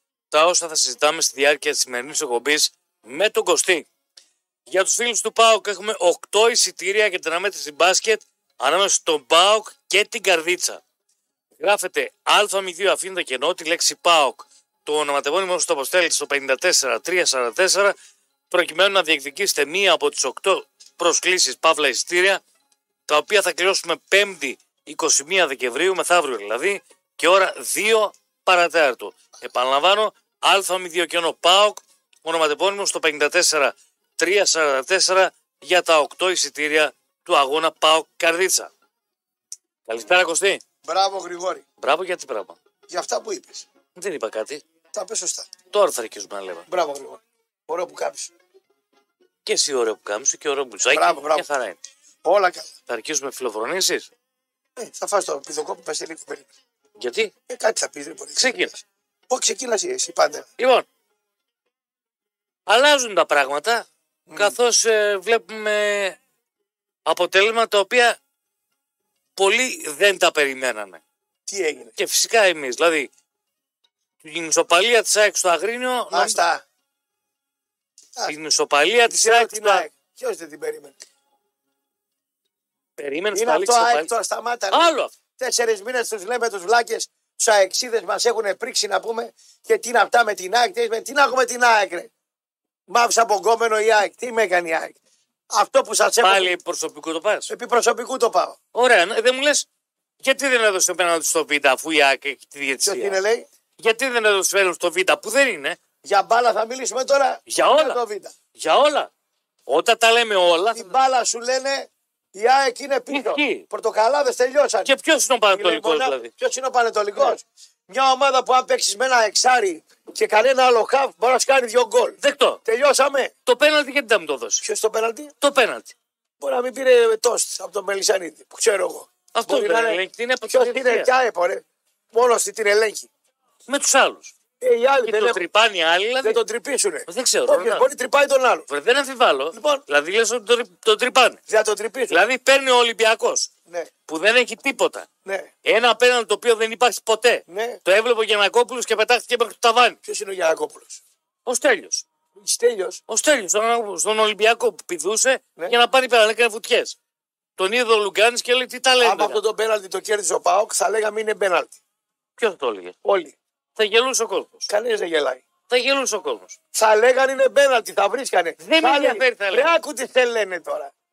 τα όσα θα συζητάμε στη διάρκεια τη σημερινή εκπομπή με τον Κωστή. Για τους φίλους του ΠΑΟΚ έχουμε 8 εισιτήρια για την αμέτρηση μπάσκετ ανάμεσα στον ΠΑΟΚ και την Καρδίτσα. Γράφεται α02 αφήντα κενό τη λέξη ΠΑΟΚ. Το ονοματεπώνυμο στο αποστέλλετε στο 54344 προκειμένου να διεκδικήσετε μία από τις 8 προσκλήσεις παύλα εισιτήρια τα οποία θα κληρώσουμε 5η 21 Δεκεμβρίου μεθαύριο δηλαδή και ώρα 2 παρατέρτου. Επαναλαμβάνω α02 κενό ΠΑΟΚ ονοματεπώνυμο στο 54 3.44 για τα 8 εισιτήρια του αγώνα Πάο Καρδίτσα. Καλησπέρα Κωστή. Μπράβο Γρηγόρη. Μπράβο για τι πράγμα. Για αυτά που είπε. Δεν είπα κάτι. Τα πες σωστά. Τώρα θα αρχίσουμε να λέμε. Μπράβο Γρηγόρη. Ωραίο που κάμψε. Και εσύ ωραίο που κάμψε και ωραίο μπουτσάκι. Μπράβο, μπράβο. Μια χαρά είναι. Όλα καλά. Θα αρχίσουμε φιλοφρονήσεις. Ε, θα φας το πιδοκόπι Βασιλίκου Πελή. Γιατί. Ε, κάτι θα πει. Δεν μπορεί. Ξεκίνα. Όχι, ξεκίνας εσύ πάντα. Λοιπόν. Αλλάζουν τα πράγματα καθώς ε, βλέπουμε αποτέλεσμα τα οποία πολλοί δεν τα περιμένανε. Τι έγινε. Και φυσικά εμείς, δηλαδή την ισοπαλία της ΑΕΚ στο Αγρίνιο, να- Άστα. την ισοπαλία της ΑΕΚ στο Αγρίνιο. Ποιο δεν την περίμενε. Περίμενες Είναι πάλι αυτό ΑΕΚ ισοπαλία. τώρα σταμάτα. ρε. Άλλο αυτό. Τέσσερι μήνε του λέμε του βλάκε. Του αεξίδε μα έχουν πρίξει να πούμε και τι να αυτά με την ΑΕΚ. Τι, με, τι να έχουμε την ΑΕΚ, ρε. Μαύσα πογκόμενο η ΑΕΚ. Τι με έκανε η ΑΕΚ. Αυτό που σα έχω Πάλι προσωπικό το πας. επί προσωπικού το πάω. Ωραία, ναι, δεν μου λες γιατί δεν έδωσε πέναντι στο Β αφού η ΑΕΚ έχει Και τη ότι είναι διετησία. λέει. Γιατί δεν έδωσε πέναντι στο Β που δεν είναι. Για μπάλα θα μιλήσουμε τώρα. Για με όλα. Το βίντεο. Για όλα. Όταν τα λέμε όλα. Την μπάλα σου λένε η ΑΕΚ είναι πίσω. Ισχύει. Πορτοκαλάδε τελειώσαν. Και ποιο είναι ο Πανατολικό δηλαδή. Ναι. Ποιο είναι ο Πανετολικό. Μια ομάδα που αν παίξει με ένα εξάρι και κανένα άλλο χαφ μπορεί να σου κάνει δύο γκολ. Δεκτό. Τελειώσαμε. Το πέναλτι γιατί δεν μου το δώσει. Ποιο το πέναλτι. Το πέναλτι. Μπορεί να μην πήρε τόστ από τον Μελισανίδη, που ξέρω εγώ. Αυτό Μπορεί δεν να είναι- ελέγχει, είναι από τη Ποιος διαιτησία. είναι και άεπο, ρε. Μόνο αυτή την ελέγχει. Με του άλλου. Ε, οι άλλοι Και δεν, το έχουν, τρυπάνε οι άλλοι, δηλαδή. δεν τον τρυπήσουνε. Δεν ξέρω, Όποιος Ρονάλντο. μπορεί τρυπάει τον άλλο. Βρε, Δεν αμφιβάλλω. Λοιπόν. Δηλαδή λε ότι τον τρι- τον τρυπάνε. Δεν θα τον τρυπήσουν. Δηλαδή παίρνει ο Ολυμπιακό Ναι, που δεν έχει τίποτα. ναι. Ένα πέναλτι το οποίο δεν υπάρχει ποτέ. Ναι. Το έβλεπε ο Γιανακόπουλο και πετάχτηκε μέχρι το ταβάνι. Ποιο είναι ο Γιανακόπουλο. Ω τέλειο. Στέλιο. Ω τέλειο. Στον, στον Ολυμπιακό που πηδούσε Ναι. για να πάρει πέρα, να έκανε βουτιέ. Τον είδε ο Λουγκάνη και λέει τι τα λέει. Αν αυτό το πέναλτι το κέρδισε ο Πάοκ, θα λέγαμε είναι πέναλτι. Ποιο θα το έλεγε. Όλοι. Θα γελούσε ο κόσμο. Κανεί δεν γελάει. Θα γελούσε ο κόσμο. Θα λέγανε είναι πέναλτι, θα βρίσκανε. Δεν με θα λέει, ενδιαφέρει, θα «Ρε, λέγανε». άκου τι θε λένε τώρα.